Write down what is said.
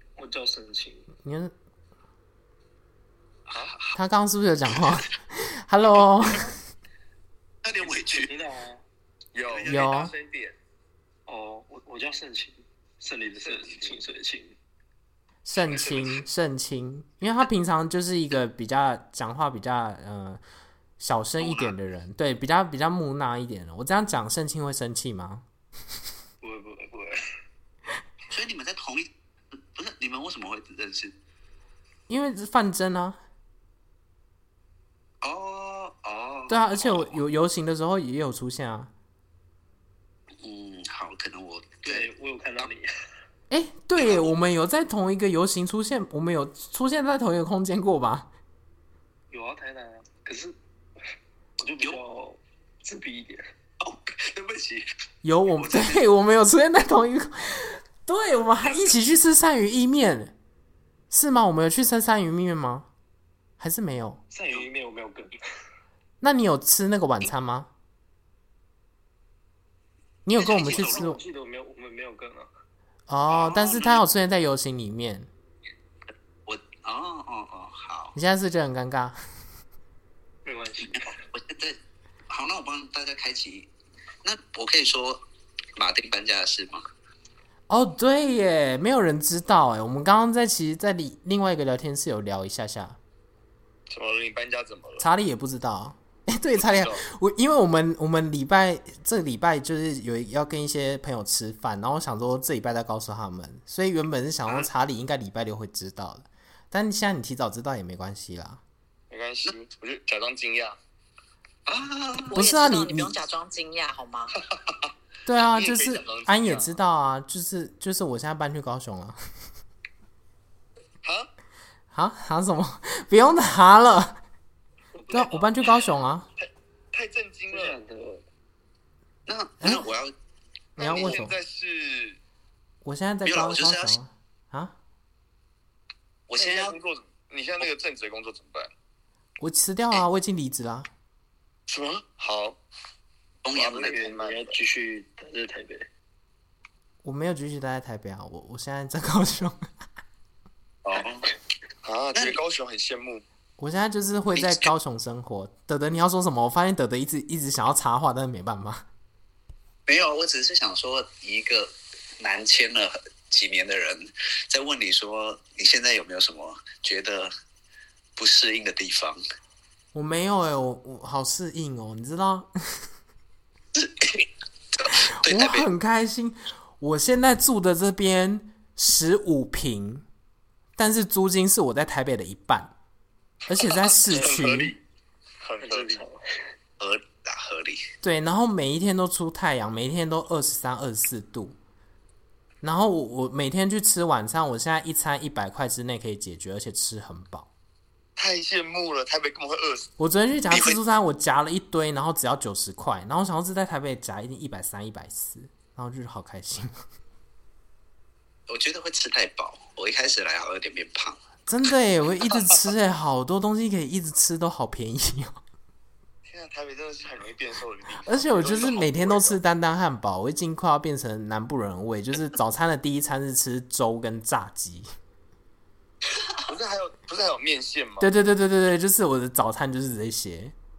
我叫申请。你看他刚刚是不是有讲话？Hello，有点委屈。领导啊，有有可以大声一点。哦，我我叫盛清，胜利的胜，清水的清。盛清，盛清，因为他平常就是一个比较讲话比较呃小声一点的人，对，比较比较木讷一点的人。我这样讲，盛清会生气吗？不会不会不会，所以你们在同一，不是你们为什么会认识？因为是范真啊，哦哦，对啊，而且我有游行的时候也有出现啊。嗯，好，可能我对对我有看到你，哎、对耶，我们有在同一个游行出现，我们有出现在同一个空间过吧？有啊，台南啊，可是我就比较自闭一点。哦，对不起，有，我们 对，我们有出现在同一个，对，我们还一起去吃鳝鱼意面，是吗？我们有去吃鳝鱼意面吗？还是没有？鳝鱼意面我没有跟，那你有吃那个晚餐吗？你有跟我们去吃我记得我没有，我们没有跟啊。哦，但是他有出现在游行里面，我哦哦哦，好，你现在是不是觉得很尴尬？没关系，我现在好，那我帮大家开启。那我可以说马丁搬家的事吗？哦，对耶，没有人知道哎。我们刚刚在其实，在里另外一个聊天室有聊一下下，怎么了？你搬家怎么了？查理也不知道。哎， 对，查理不知道，我因为我们我们礼拜这礼拜就是有要跟一些朋友吃饭，然后我想说这礼拜再告诉他们，所以原本是啊想说查理应该礼拜六会知道的，但现在你提早知道也没关系啦。没关系，我就假装惊讶。啊，不我也是知啊道你你不用你假装惊讶好吗？对啊，你也就可以是假装知安也道知道啊，就是就是我现在搬去高雄了。哈， 啊，喊什么？不用查了。对啊，我搬去高雄啊。太震惊真的假了。的？那那我要你要问那什现么？在是我现在在没有高啦我高就是要雄啊啊，我我现在要工作怎么？你现在哦那个正职的工作怎么办？我辞掉了啊，我已经离职啦。什么？好，东阳的那个你要继续待在台北。我没有继续待在台北啊，我我现在 在高雄，哦，啊，那觉你得高雄很羡慕。我现在就是会在高雄生活。德德，你要说什么？我发现德德一直一直想要插话，但是没办法。没有，我只是想说，一个南迁了几年的人，在问你说，你现在有没有什么觉得不适应的地方？我没有哎、我我好适应哦，你知道，对台我北，很开心。我现在住的这边十五平，但是租金是我在台北的一半，而且在市合区。理，很很合正理。常。合啊合理，对，然后每一天都出太阳，每一天都二十三、二十四度。然后我我每天去吃晚餐，我现在一餐一百块之内可以解决，而且吃很饱。太羡慕了，台北根本会饿死。我昨天去夹自助餐，我夹了一堆，然后只要九十块，然后我想要是在台北夹一定一百三、一百四，然后就是好开心， 我觉得会吃太饱。我一开始来好像有点变胖，真的耶！我一直吃哎，好多东西可以一直吃，都好便宜哦。 天啊，台北真的是很容易变瘦的一个地方。而且我就是每天都吃丹丹汉堡，我已经快要变成南部人味，就是早餐的第一餐是吃粥跟炸鸡。不是还有不是还有面线吗？对对对对对对，就是我的早餐就是这些。